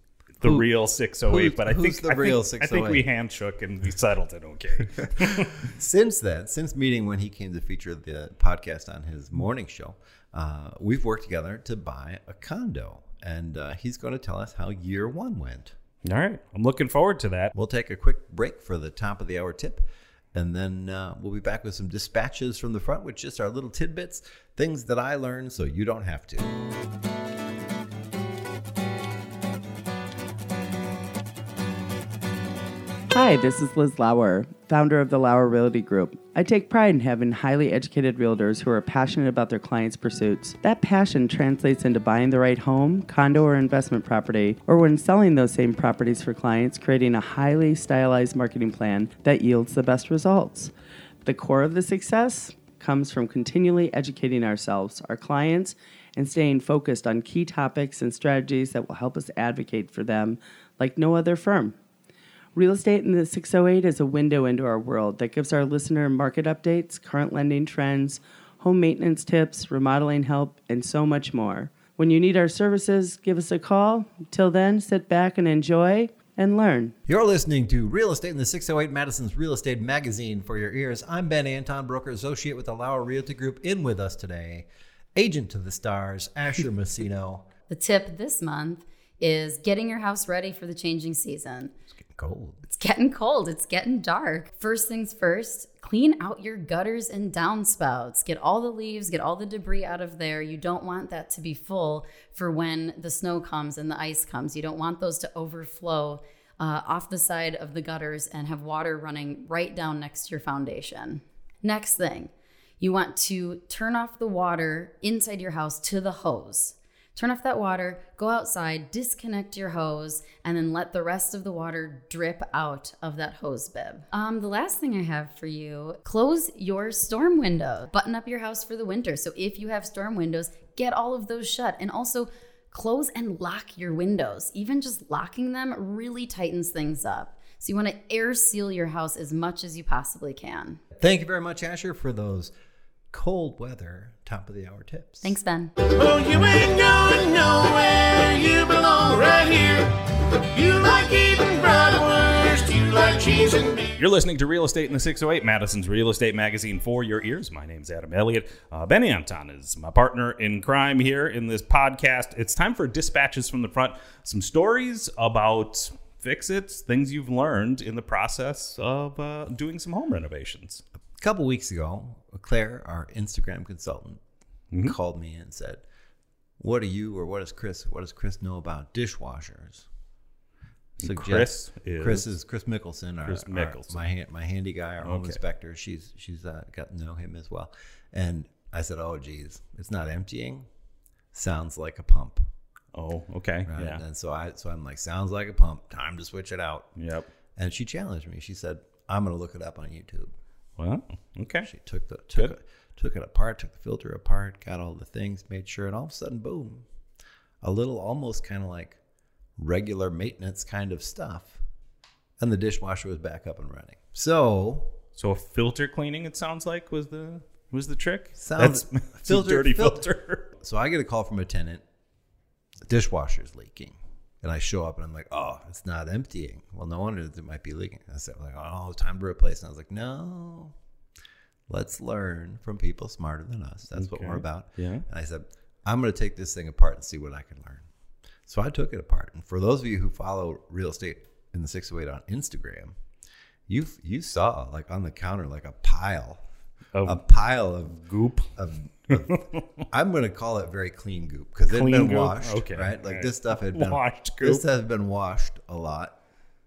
the Who- real 608, who's- but I think the I real think, I think we 608? handshook and we settled it okay. Since then, since meeting when he came to feature the podcast on his morning show, uh, we've worked together to buy a condo. And uh, he's going to tell us how year one went. All right. I'm looking forward to that. We'll take a quick break for the top of the hour tip, and then uh, we'll be back with some dispatches from the front which just are little tidbits, things that I learned so you don't have to. Hi, this is Liz Lauer, founder of the Lauer Realty Group. I take pride in having highly educated realtors who are passionate about their clients' pursuits. That passion translates into buying the right home, condo, or investment property, or when selling those same properties for clients, creating a highly stylized marketing plan that yields the best results. The core of the success comes from continually educating ourselves, our clients, and staying focused on key topics and strategies that will help us advocate for them like no other firm. Real Estate in the 608 is a window into our world that gives our listener market updates, current lending trends, home maintenance tips, remodeling help, and so much more. When you need our services, give us a call. Till then, sit back and enjoy and learn. You're listening to Real Estate in the 608 Madison's Real Estate Magazine for your ears. I'm Ben Anton, broker associate with the Lauer Realty Group. In with us today, agent to the stars, Asher Messino. The tip this month is getting your house ready for the changing season. Cold. It's getting cold, it's getting dark. First things first, clean out your gutters and downspouts. Get all the leaves, get all the debris out of there. You don't want that to be full for when the snow comes and the ice comes. You don't want those to overflow uh, off the side of the gutters and have water running right down next to your foundation. Next thing, you want to turn off the water inside your house to the hose. Turn off that water, go outside, disconnect your hose, and then let the rest of the water drip out of that hose bib. Um, the last thing I have for you close your storm window. Button up your house for the winter. So if you have storm windows, get all of those shut. And also, close and lock your windows. Even just locking them really tightens things up. So you want to air seal your house as much as you possibly can. Thank you very much, Asher, for those cold weather top of the hour tips. Thanks, Ben. Oh, you ain't going nowhere. You belong right here. You like eating bratwurst. You like cheese and beer. You're listening to Real Estate in the 608, Madison's real estate magazine for your ears. My name's Adam Elliott. Uh, Benny Anton is my partner in crime here in this podcast. It's time for dispatches from the front. Some stories about fix its, things you've learned in the process of uh, doing some home renovations. A couple weeks ago, Claire, our Instagram consultant, called me and said, "What do you or what does Chris? What does Chris know about dishwashers?" Chris is- Chris is Chris Mickelson, our, Chris our- my my handy guy, our home Okay. inspector. She's she's uh, got to know him as well. And I said, "Oh, geez, it's not emptying. Sounds like a pump." Oh, okay. Right? Yeah. And so I so I'm like, "Sounds like a pump. Time to switch it out." Yep. And she challenged me. She said, "I'm going to look it up on YouTube." Well, okay. She took the took it, took it apart, took the filter apart, got all the things, made sure, and all of a sudden, boom, a little almost kind of like regular maintenance kind of stuff, and the dishwasher was back up and running. So So filter cleaning, it sounds like, was the was the trick. Sounds- That's filter- a dirty fil- filter. so I get a call from a tenant, the dishwasher's leaking. And I show up and I'm like, oh, it's not emptying. Well, no wonder it might be leaking. I said, like, oh, time to replace. And I was like, no, let's learn from people smarter than us. That's what we're about. Yeah. And I said, I'm going to take this thing apart and see what I can learn. So I took it apart. And for those of you who follow real estate in the 608 on Instagram, you you saw like on the counter like a pile, Of a pile of goop. of, of I'm going to call it very clean goop because it had been goop? washed, Okay, right? Like right. this stuff had been Washed This goop. stuff had been washed a lot,